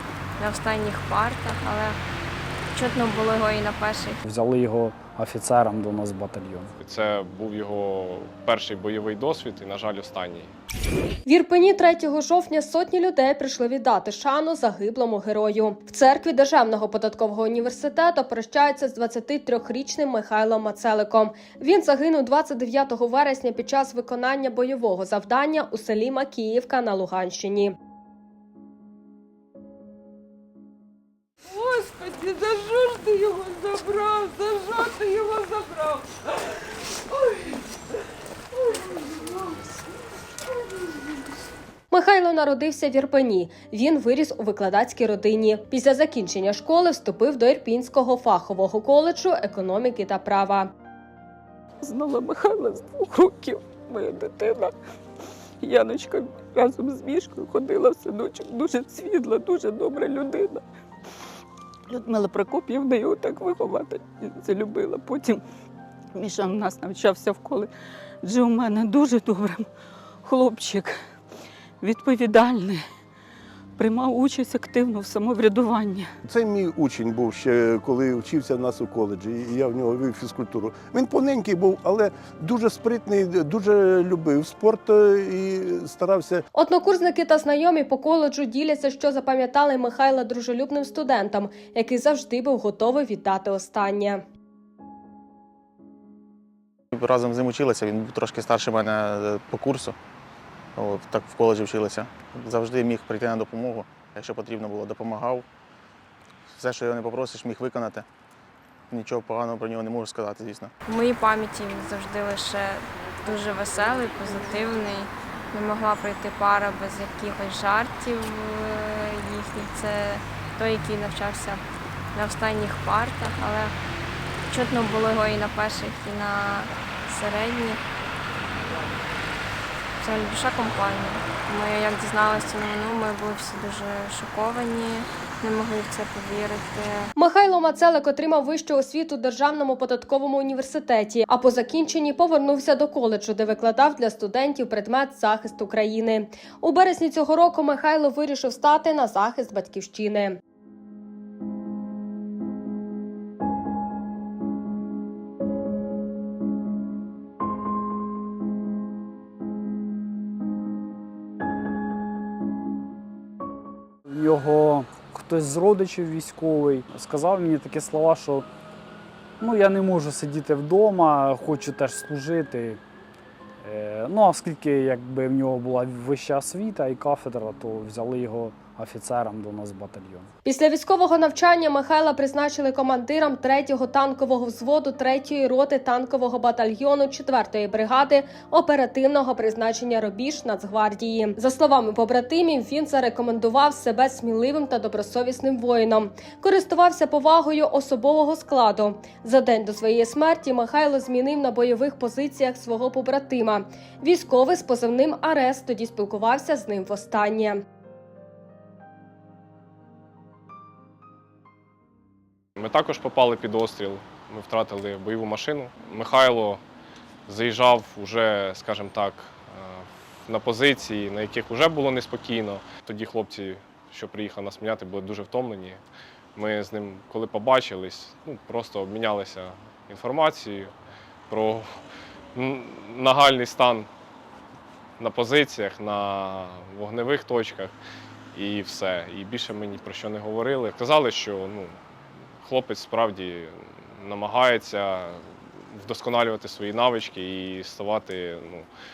на останніх партах, але чутно було його і на перших. Взяли його офіцером до нас в батальйон. Це був його перший бойовий досвід і, на жаль, останній. В Ірпені 3 жовтня сотні людей прийшли віддати шану загиблому герою. В церкві Державного податкового університету прощаються з 23-річним Михайлом Мацеликом. Він загинув 29 вересня під час виконання бойового завдання у селі Макіївка на Луганщині. Господи, за що ж ти його забрав? За що ти його забрав? Михайло народився в Ірпені. Він виріс у викладацькій родині. Після закінчення школи вступив до Ірпінського фахового коледжу економіки та права. Знала Михайла з двох років. Моя дитина. Яночка разом з Мішкою ходила в садочок. Дуже світла, дуже добра людина. Людмила Прокоп'ївна його так виховати це любила. Потім Міша у нас навчався в коледжі у мене дуже добрим хлопчик, відповідальний, приймав участь активно в самоврядуванні. Це мій учень був ще, коли вчився в нас у коледжі, і я в нього вів фізкультуру. Він поненький був, але дуже спритний, дуже любив спорт е, і старався Однокурсники та знайомі по коледжу діляться, що запам'ятали Михайла дружелюбним студентом, який завжди був готовий віддати останнє. Разом з ним училися, він був трошки старший мене е, по курсу. Так в коледжі вчилися. Завжди міг прийти на допомогу. Якщо потрібно було, допомагав. Все, що його не попросиш, міг виконати. Нічого поганого про нього не можу сказати, звісно. В моїй пам'яті він завжди лише дуже веселий, позитивний. Не могла пройти пара без якихось жартів е, їхніх. Це той, який навчався на останніх партах, але чутно було його і на перших, і на середніх. Це душа компанії. Ми як дізналися новину, ми були всі дуже шоковані, не могли в це повірити. Михайло Мацелик отримав вищу освіту в Державному податковому університеті, а по закінченні повернувся до коледжу, де викладав для студентів предмет захист України. У березні цього року Михайло вирішив стати на захист батьківщини. Його хтось з родичів військовий сказав мені такі слова, що ну, я не можу сидіти вдома, хочу теж служити. Е, Ну, оскільки якби в нього була вища освіта і кафедра, то взяли його офіцером до нас в батальйон. Після військового навчання Михайла призначили командиром 3-го танкового взводу 3-ї роти танкового батальйону 4-ї бригади оперативного призначення Робіж Нацгвардії. За словами побратимів, він зарекомендував себе сміливим та добросовісним воїном. Користувався повагою особового складу. За день до своєї смерті Михайло змінив на бойових позиціях свого побратима. Військовий з позивним Арест тоді спілкувався з ним востаннє. Ми також попали під остріл. Ми втратили бойову машину. Михайло заїжджав уже, скажімо так, е, на позиції, на яких вже було неспокійно. Тоді хлопці, що приїхали нас міняти, були дуже втомлені. Ми з ним, коли побачились, ну, просто обмінялися інформацією про нагальний стан на позиціях, на вогневих точках і все. І більше ми ні про що не говорили. Казали, що ну, хлопець справді намагається вдосконалювати свої навички і ставати ну,